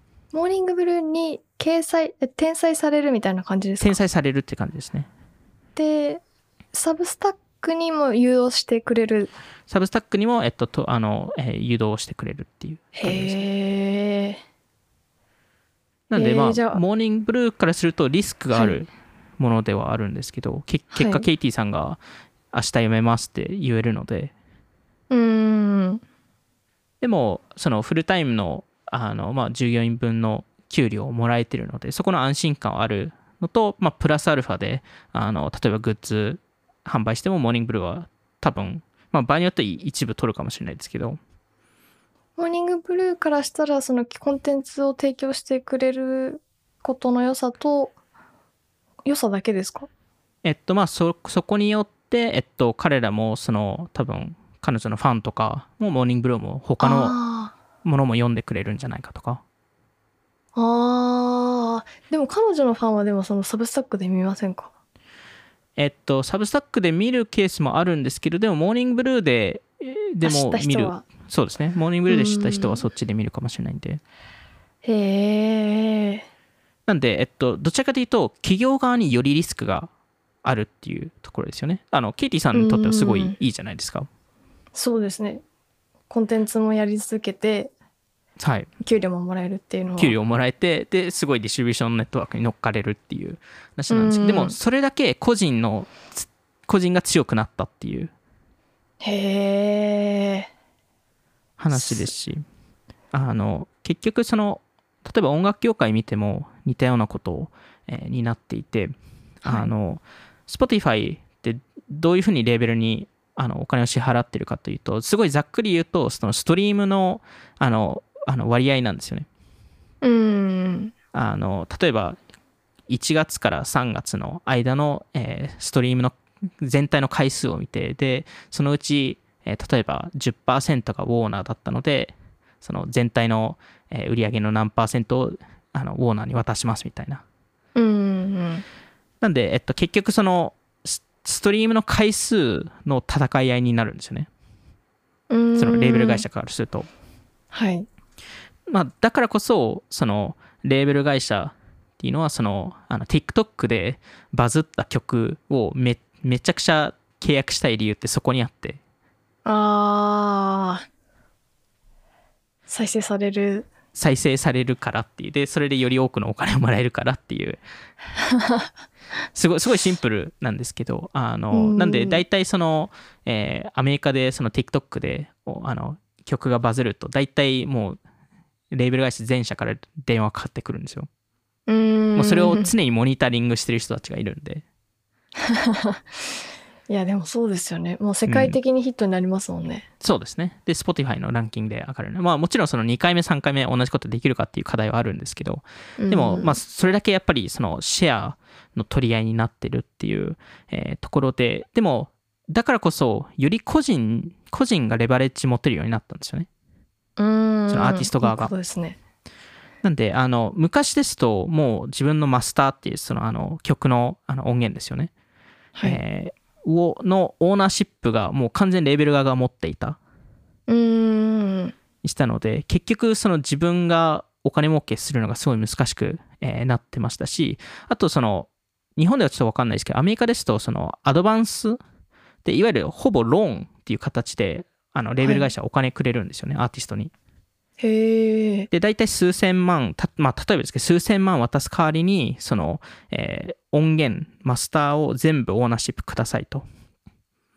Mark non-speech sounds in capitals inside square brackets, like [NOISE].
モーニングブルーに掲載、え転載されるみたいな感じですか転載されるって感じですね。で、サブスタックにも誘導してくれる。サブスタックにも、えっと、とあの、えー誘導してくれるっていう感じですね。へえ。なんで、へーまじゃあ、あモーニングブルーからするとリスクがあはいるものではあるんですけど、け結は果、いケイティさんが明日読めますって言えるので、うーん。でも、そのフルタイムのあの、まあ、従業員分の給料をもらえてるので、そこの安心感はあるのと、まあ、プラスアルファであの、例えばグッズ販売しても、モーニングブルーは多分、まあ、場合によっては一部取るかもしれないですけど、モーニングブルーからしたら、そのコンテンツを提供してくれることの良さと、良さだけですかえっとまあそそこによって、えっと、彼らもその多分彼女のファンとかもモーニングブルーも他のあものも読んでくれるんじゃないかとかーあー。でも彼女のファンはでもそのサブスタックで見ませんかえっとサブスタックで見るケースもあるんですけどでもモーニングブルーでえーで知っもた見人るは。そうですねモーニングブルーで知った人うんはそっちで見るかもしれないんでへえ。なんでえっとどちらかというと企業側によりリスクがあるっていうところですよねあのケイティさんにとってはすごうんいいいじゃないですかそうですね。コンテンツもやり続けて、はい給料ももらえるっていうのは。給料もらえてですごいディストリビューションネットワークに乗っかれるっていう話なんですけど、うんでもそれだけ個人のつ個人が強くなったっていうへえ。話ですしあの結局その例えば音楽業界見ても似たようなことを、えーになっていて、はいあの Spotify ってどういうふうにレーベルにあのお金を支払ってるかというとすごいざっくり言うとそのストリームのあのあの割合なんですよね。うん。あの例えば1月から3月の間の、えーストリームの全体の回数を見てでそのうち、えー例えば10%がウォーナーだったのでその全体の、えー売り上げの何パーセントをあのウォーナーに渡しますみたいなうん。なんで、えっと、結局そのスストリームの回数の戦い合いになるんですよねうん。そのレーベル会社。からすると、はい。まあ、だからこそ、その、レーベル会社っていうのは、その、あの TikTok でバズった曲をめめちゃくちゃ契約したい理由ってそこにあって、ああ。再生される。再生されるからっていう、で、それでより多くのお金をもらえるからって [LAUGHS] いう、すごい、すごいシンプルなんですけど、あの、うんなんで、大体その、えーアメリカでその TikTok で、おあの、曲がバズると、大体もう、レーベル会社全社から電話かかってくるんですよ。うん。もうそれを常にモニタリングしてる人たちがいるんで、いや、でもそうですよね。もう世界的にヒットになりますもんね。そうですね。で、Spotify のランキングで上がるね。まあもちろんその2回目、3回目同じことできるかっていう課題はあるんですけど、でもうんまあ、それだけやっぱりそのシェアの取り合いになってるっていう、えーところで、でもだからこそより個人、個人がレバレッジ持てるようになったんですよね。うん。そのアーティスト側がそうですね。なんで、あの、昔ですともう自分のマスターっていうそのあの曲のあの音源ですよね。はい。えーをのオーナーシップがもう完全にレーベル側が持っていた。うん。したので結局その自分がお金儲けするのがすごい難しく、えーなってましたしあとその日本ではちょっと分かんないですけどアメリカですとそのアドバンスでいわゆるほぼローンっていう形であのレーベル会社はお金くれるんですよね、アーティストに。へえ。で大体数千万た、まあ、例えばですけど数千万渡す代わりにその、えー音源マスターを全部オーナーシップくださいと。